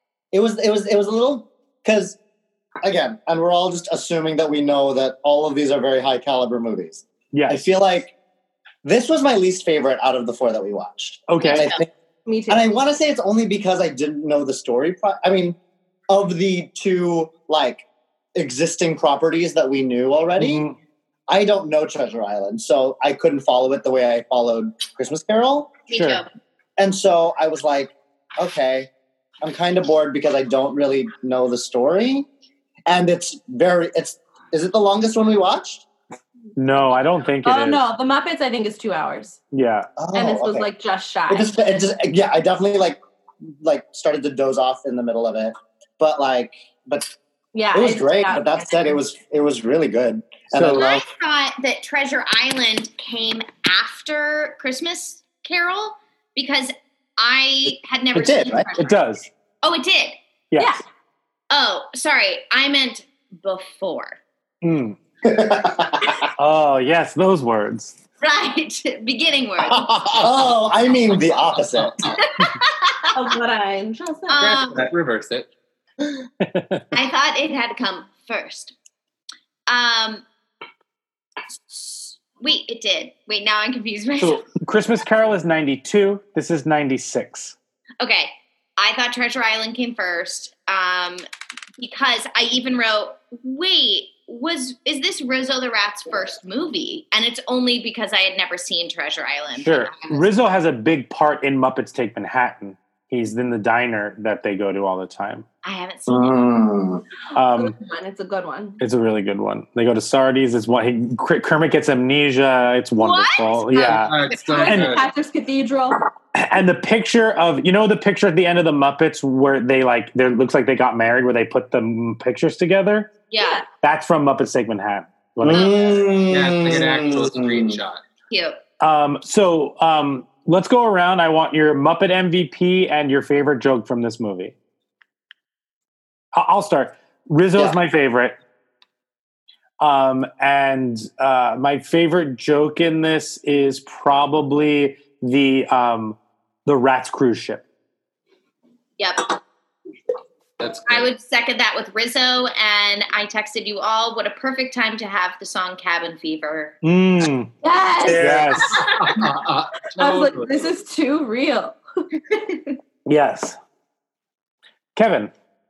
it was it was it was a little because again, and we're all just assuming that we know that all of these are very high caliber movies. I Yes. feel like this was my least favorite out of the four that we watched. And Okay. I think Me too. And I want to say it's only because I didn't know the story. Pro- I mean, of the two like existing properties that we knew already, Mhm. I don't know Treasure Island, so I couldn't follow it the way I followed Christmas Carol. Me Sure. too. And so I was like, okay, I'm kind of bored because I don't really know the story, and it's very it's is it the longest one we watched? No, I don't think it is. oh no, the Muppets I think is two hours, Yeah. Oh, and this was okay. like just shy. it just, it just yeah i definitely like like started to doze off in the middle of it but like but yeah, it was it's great about- but that said it was it was really good and i So- love I thought that Treasure Island came after Christmas Carol because I had never It did, seen right? Treasure It does. Oh, it did. Yes. Oh, sorry. I meant before. Mm. Oh yes, those words. Right. Beginning word. oh i mean the opposite of what I'm just saying. Um, Reverse it. I thought it had come first. Um, s- wait, it did. Wait, now I'm confused myself. So Christmas Carol is ninety two. This is ninety six. Okay, I thought Treasure Island came first um, because I even wrote, wait, was is this Rizzo the Rat's first movie? And it's only because I had never seen Treasure Island. Sure. Rizzo has a big part in Muppets Take Manhattan. He's in the diner that they go to all the time. I haven't seen it. Mm. Um, one. It's a good one. It's a really good one. They go to Sardi's. It's one. He, Ker- Kermit gets amnesia. It's wonderful. Yeah, Oh, it's so Going to good. Patrick's Cathedral. and the picture of you know the picture at the end of the Muppets where they like there looks like they got married where they put the m- pictures together. Yeah, That's from Muppet Take Manhattan. When I- Mm. Yeah, it's like an actual screenshot. cute. Um, so um, let's go around. I want your Muppet MVP and your favorite joke from this movie. I- I'll start. Rizzo's Yeah. my favorite. Um, and uh, my favorite joke in this is probably the um, the Rats cruise ship. Yep. That's I would second that with Rizzo, and I texted you all. What a perfect time to have the song "Cabin Fever." Mm, Yes. yes. I was like, this is too real. Yes. Kevin.